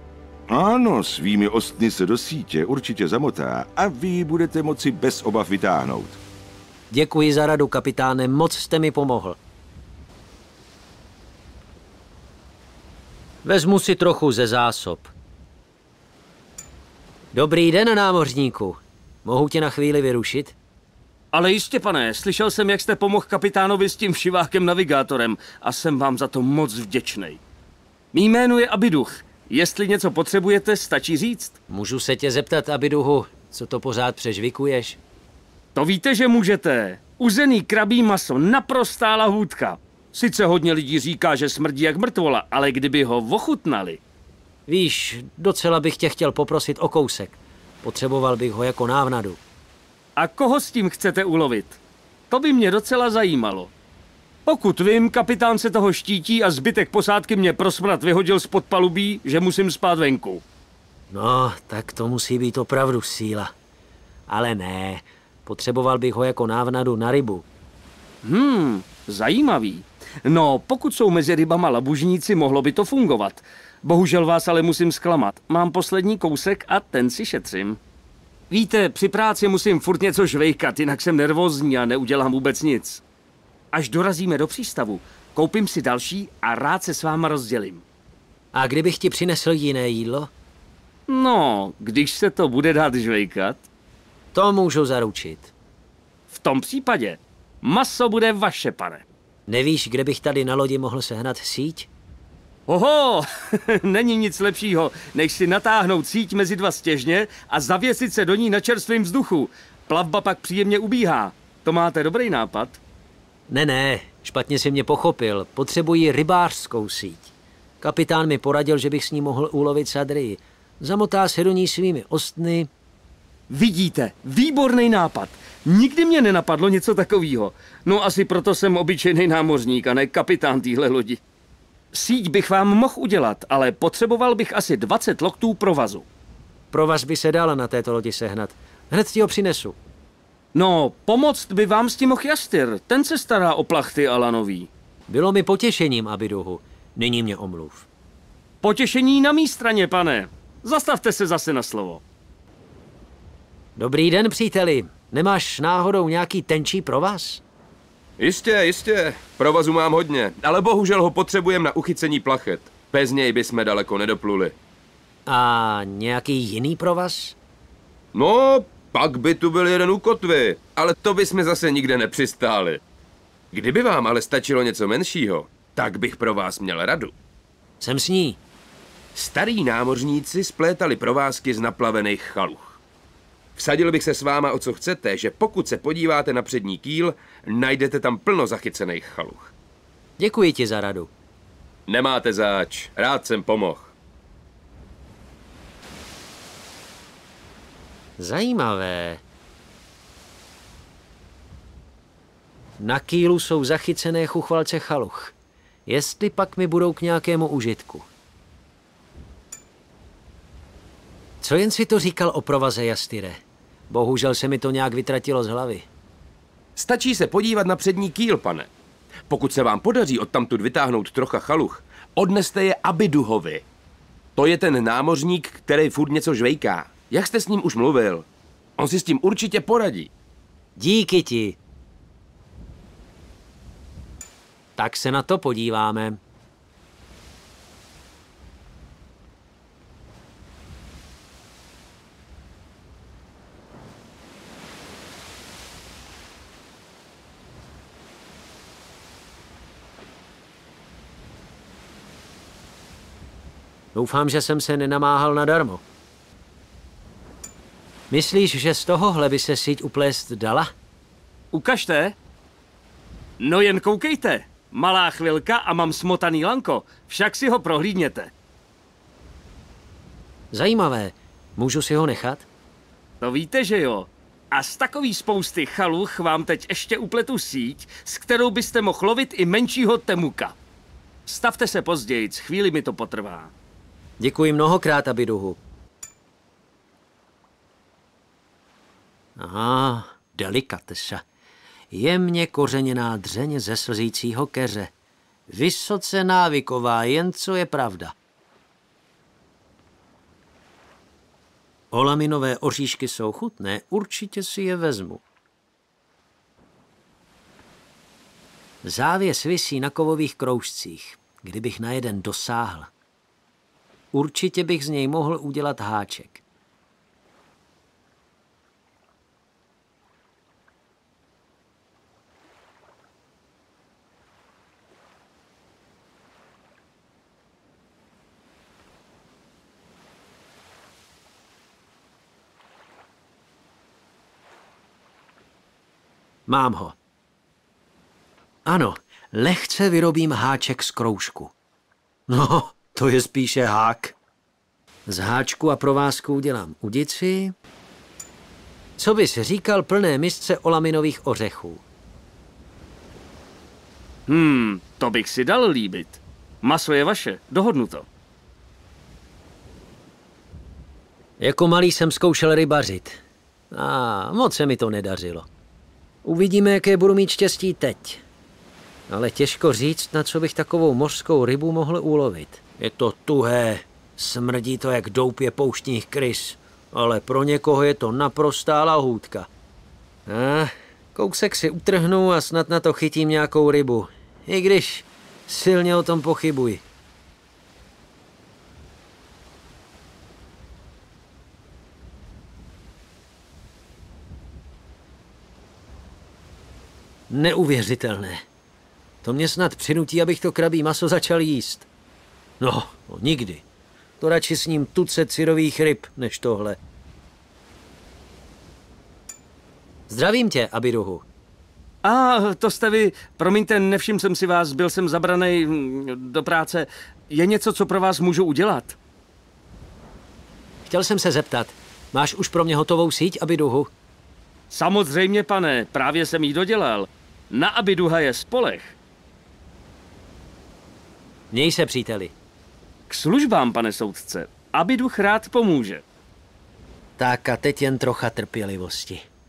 Ano, svými ostny se do sítě určitě zamotá a vy ji budete moci bez obav vytáhnout. Děkuji za radu, kapitáne, moc jste mi pomohl. Vezmu si trochu ze zásob. Dobrý den, námořníku. Mohu tě na chvíli vyrušit? Ale jistě, pane, slyšel jsem, jak jste pomohl kapitánovi s tím všivákem navigátorem a jsem vám za to moc vděčný. Mý jméno je Abiduch. Jestli něco potřebujete, stačí říct. Můžu se tě zeptat, Abiduhu, co to pořád přežvikuješ? To víte, že můžete. Uzený krabí maso, naprostá lahůdka. Sice hodně lidí říká, že smrdí jak mrtvola, ale kdyby ho ochutnali. Víš, docela bych tě chtěl poprosit o kousek. Potřeboval bych ho jako návnadu. A koho s tím chcete ulovit? To by mě docela zajímalo. Pokud vím, kapitán se toho štítí a zbytek posádky mě pro smrad vyhodil z podpalubí, že musím spát venku. No, tak to musí být opravdu síla. Ale ne, potřeboval bych ho jako návnadu na rybu. Hmm, zajímavý. No, pokud jsou mezi rybama labužníci, mohlo by to fungovat. Bohužel vás ale musím zklamat. Mám poslední kousek a ten si šetřím. Víte, při práci musím furt něco žvejkat, jinak jsem nervózní a neudělám vůbec nic. Až dorazíme do přístavu, koupím si další a rád se s váma rozdělím. A kdybych ti přinesl jiné jídlo? No, když se to bude dát žvejkat. To můžu zaručit. V tom případě maso bude vaše, pane. Nevíš, kde bych tady na lodi mohl sehnat síť? Oho, není nic lepšího, než si natáhnout síť mezi dva stěžně a zavěsit se do ní na čerstvém vzduchu. Plavba pak příjemně ubíhá. To máte dobrý nápad? Ne, ne, špatně si mě pochopil. Potřebuji rybářskou síť. Kapitán mi poradil, že bych s ní mohl ulovit sadry. Zamotá se do ní svými ostny. Vidíte, výborný nápad. Nikdy mě nenapadlo něco takového. No asi proto jsem obyčejný námořník a ne kapitán téhle lodi. Síť bych vám mohl udělat, ale potřeboval bych asi 20 loktů provazu. Provaz by se dala na této lodi sehnat. Hned ti ho přinesu. No, pomoct by vám s tím mohl Jastyr. Ten se stará o plachty Alanový. Bylo mi potěšením, Abiduhu. Nyní mě omluv. Potěšení na mý straně, pane. Zastavte se zase na slovo. Dobrý den, příteli. Nemáš náhodou nějaký tenčí provaz? Jistě, jistě. Provazu mám hodně, ale bohužel ho potřebujeme na uchycení plachet. Bez něj bychom daleko nedopluli. A nějaký jiný provaz? No, pak by tu byl jeden u kotvy, ale to bychom zase nikde nepřistáli. Kdyby vám ale stačilo něco menšího, tak bych pro vás měl radu. Jsem s ní. Starí námořníci splétali provázky z naplavených chaluch. Vsadil bych se s váma o co chcete, že pokud se podíváte na přední kýl, najdete tam plno zachycených chaluch. Děkuji ti za radu. Nemáte záč, rád jsem pomohl. Zajímavé. Na kýlu jsou zachycené chuchvalce chaluch. Jestli pak mi budou k nějakému užitku. Co jen si to říkal o provaze Jastyre? Bohužel se mi to nějak vytratilo z hlavy. Stačí se podívat na přední kýl, pane. Pokud se vám podaří odtamtud vytáhnout trocha chaluch, odneste je Abiduhovi. To je ten námořník, který furt něco žvejká. Jak jste s ním už mluvil? On si s tím určitě poradí. Díky ti. Tak se na to podíváme. Doufám, že jsem se nenamáhal nadarmo. Myslíš, že z tohohle by se síť uplést dala? Ukažte. No jen koukejte. Malá chvilka a mám smotaný lanko. Však si ho prohlídněte. Zajímavé. Můžu si ho nechat? To víte, že jo. A z takový spousty chaluch vám teď ještě upletu síť, s kterou byste mohl lovit i menšího temuka. Stavte se později, chvíli mi to potrvá. Děkuji mnohokrát, Abiduhu. Aha, delikatesa. Jemně kořeněná dřeň ze slzícího keře. Vysoce návyková, jen co je pravda. Olaminové oříšky jsou chutné, určitě si je vezmu. Závěs visí na kovových kroužcích, kdybych na jeden dosáhl. Určitě bych z něj mohl udělat háček. Mám ho. Ano, lehce vyrobím háček z kroužku. No, to je spíše hák. Z háčku a provázku udělám udici. Co bys říkal plné misce olaminových ořechů? Hmm, to bych si dal líbit. Maso je vaše, dohodnu to. Jako malý jsem zkoušel rybařit. A moc se mi to nedařilo. Uvidíme, jaké budu mít štěstí teď. Ale těžko říct, na co bych takovou mořskou rybu mohl ulovit. Je to tuhé, smrdí to jak doupě pouštních krys, ale pro někoho je to naprostá lahůdka. A kousek si utrhnu a snad na to chytím nějakou rybu. I když silně o tom pochybuji. Neuvěřitelné. To mě snad přinutí, abych to krabí maso začal jíst. No, no nikdy. To radši s ním tuce syrových ryb, než tohle. Zdravím tě, Abiruhu. A to jste vy, promiňte, nevšiml jsem si vás, byl jsem zabraný hm, do práce. Je něco, co pro vás můžu udělat? Chtěl jsem se zeptat, máš už pro mě hotovou síť, Abiduhu? Samozřejmě, pane, právě jsem jí dodělal. Na Abiduha je spolech. Měj se, příteli. K službám, pane soudce. Abiduch rád pomůže. Tak a teď jen trocha trpělivosti.